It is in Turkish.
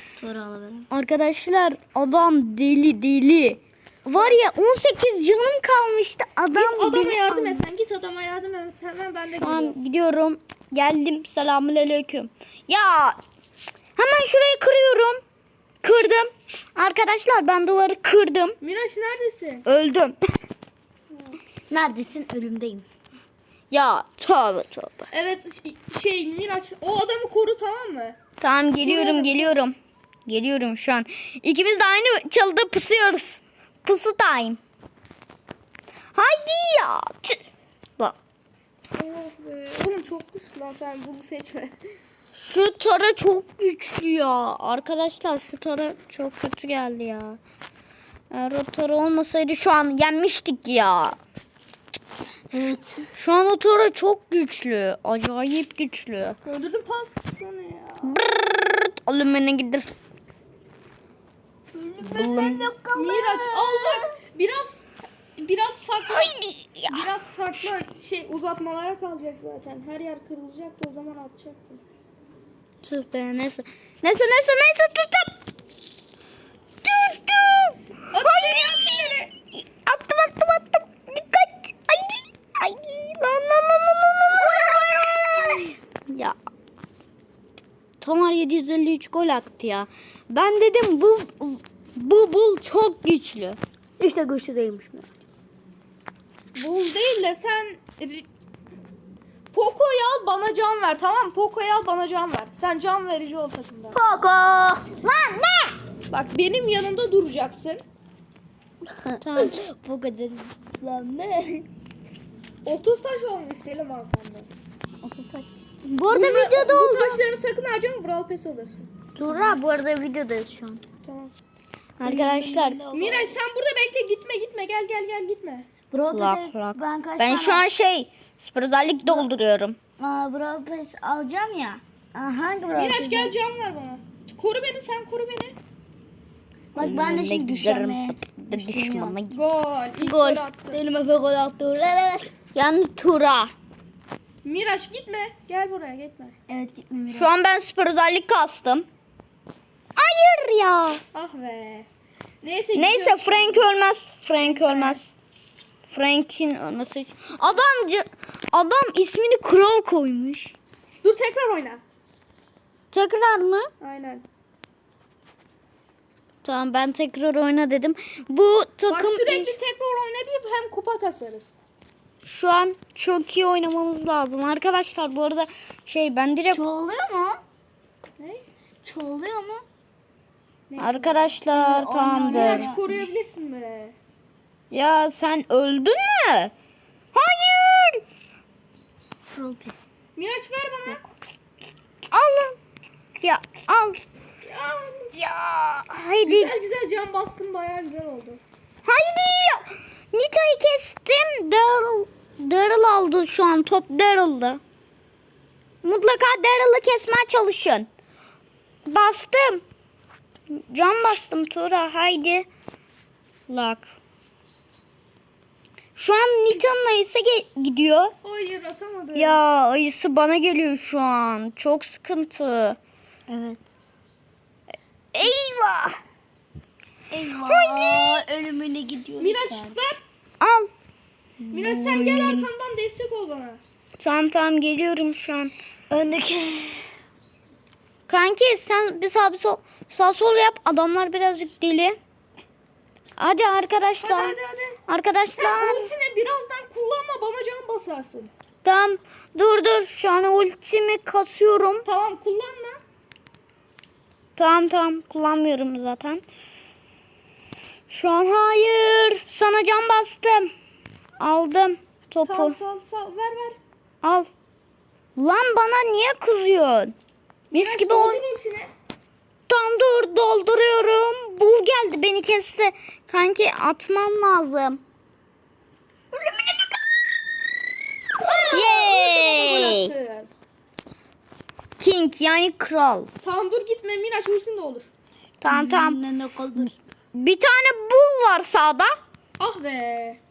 Alabilirim. Arkadaşlar adam deli deli. Var ya 18 canım kalmıştı. Adam Git adama beni yardım et sen. Git adama yardım et. Hemen ben de Şu an gidiyorum. Geldim. Selamünaleyküm. Ya hemen şurayı kırıyorum. Kırdım. Arkadaşlar ben duvarı kırdım. Miraç neredesin? Öldüm. Neredesin? Ölümdeyim. ya tövbe tövbe. Evet şey Miraç o adamı koru tamam mı? Tamam geliyorum geliyorum. Geliyorum şu an. İkimiz de aynı çalıda pusuyoruz. Pusu time. Haydi ya. Tüh. Be. Oğlum çok güçlü lan sen bunu seçme. Şu tara çok güçlü ya. Arkadaşlar şu tara çok kötü geldi ya. Eğer o tara olmasaydı şu an yenmiştik ya. Evet. Şu an o tara çok güçlü. Acayip güçlü. Öldürdüm pas sana ya. Brrrt, alın beni gidir. Buldum. Miraç aldık. Biraz biraz. Haydi ya. Biraz saklan. Şey uzatmalara kalacak zaten. Her yer kırılacaktı o zaman atacaktım. Tüh be neyse. Neyse neyse neyse tuttum. Tuttum. Haydi. Attım attım attım. Dikkat. Haydi. Haydi. Lan lan lan lan lan lan. Ya. Tamar 753 gol attı ya. Ben dedim bu bu bul çok güçlü. İşte güçlü değilmiş mi? Bul değil de sen Poco'yu al bana can ver tamam? Poco'yu al bana can ver. Sen can verici ol takımda. Poco. Lan ne? Bak benim yanımda duracaksın. Tamam. Bu kadar lan ne? 30 taş olmuş Selim al sende. 30 taş. Bu arada Bunlar- videoda Bu oldu. taşları sakın harcama Brawl Pass alırsın. Tura bu arada videodayız şu an. Tamam. Arkadaşlar Miraç sen burada bekle gitme gitme gel gel gel gitme. Bro lak Pass- lak. Ben kaç Ben tane şu an şey süper özellik dolduruyorum. Aa, Bro Pass alacağım ya. Aa, hangi Bro Miraç gel can ver bana. Koru beni sen koru beni. Bak ben de şimdi giderim, Düşmanla. Gol. İlk Gol. gol attı. Selim Efe gol attı. Yani Tura. Miraç gitme. Gel buraya gitme. Evet gitme Miraç. Şu an ben süper özellik kastım. Hayır ya. Ah be. Neyse Neyse gidiyoruz. Frank ölmez. Frank ölmez. Frank'in ölmesi için. Adam, c- adam ismini Crow koymuş. Dur tekrar oyna. Tekrar mı? Aynen. Tamam ben tekrar oyna dedim. Bu Bak takım sürekli tekrar oyna deyip hem kupa kasarız. şu an çok iyi oynamamız lazım. Arkadaşlar bu arada şey ben direkt Çoğuluyor mu? Ne? Çoğuluyor mu? Arkadaşlar tamamdır. Miraç koruyabilirsin be. Ya sen öldün mü? Hayır. Pass. Miraç ver bana. Al. Ya al. Ya, Ya haydi. güzel güzel can bastım bayağı güzel oldu. Haydi. Nita'yı kestim. Daryl, Daryl aldı şu an. Top Daryl'da. Mutlaka Daryl'ı kesmeye çalışın. Bastım. Can bastım Tura. Haydi. Lak. Şu an Nita'nın ayısı ge- gidiyor. Hayır atamadım. Ya ayısı bana geliyor şu an. Çok sıkıntı. Evet. Eyvah. Eyvah. Haydi. Ölümüne gidiyoruz. Miraç ben. ver. Al. Miraç sen gel arkamdan destek ol bana. Tamam tamam geliyorum şu an. Öndeki. Kanki sen bir sağ bir sol, sağ sol yap. Adamlar birazcık deli. Hadi Hadi arkadaşlar. hadi hadi. Arkadaşlar. Sen ultini birazdan kullanma bana can basarsın. Tamam. Dur dur. Şu an ultimi kasıyorum. Tamam kullanma. Tamam tamam. Kullanmıyorum zaten. Şu an hayır. Sana can bastım. Aldım topu. Tamam sal sal ver ver. Al. Lan bana niye kızıyorsun? Mis Miraç gibi ultini. Tam dur dolduruyorum. Bul geldi beni kesti. Kanki atmam lazım. Yay! King yani kral. Tamam dur gitme Miraç ultin de olur. Tamam tamam. Ne ne kaldır. Bir tane bul var sağda. Ah be.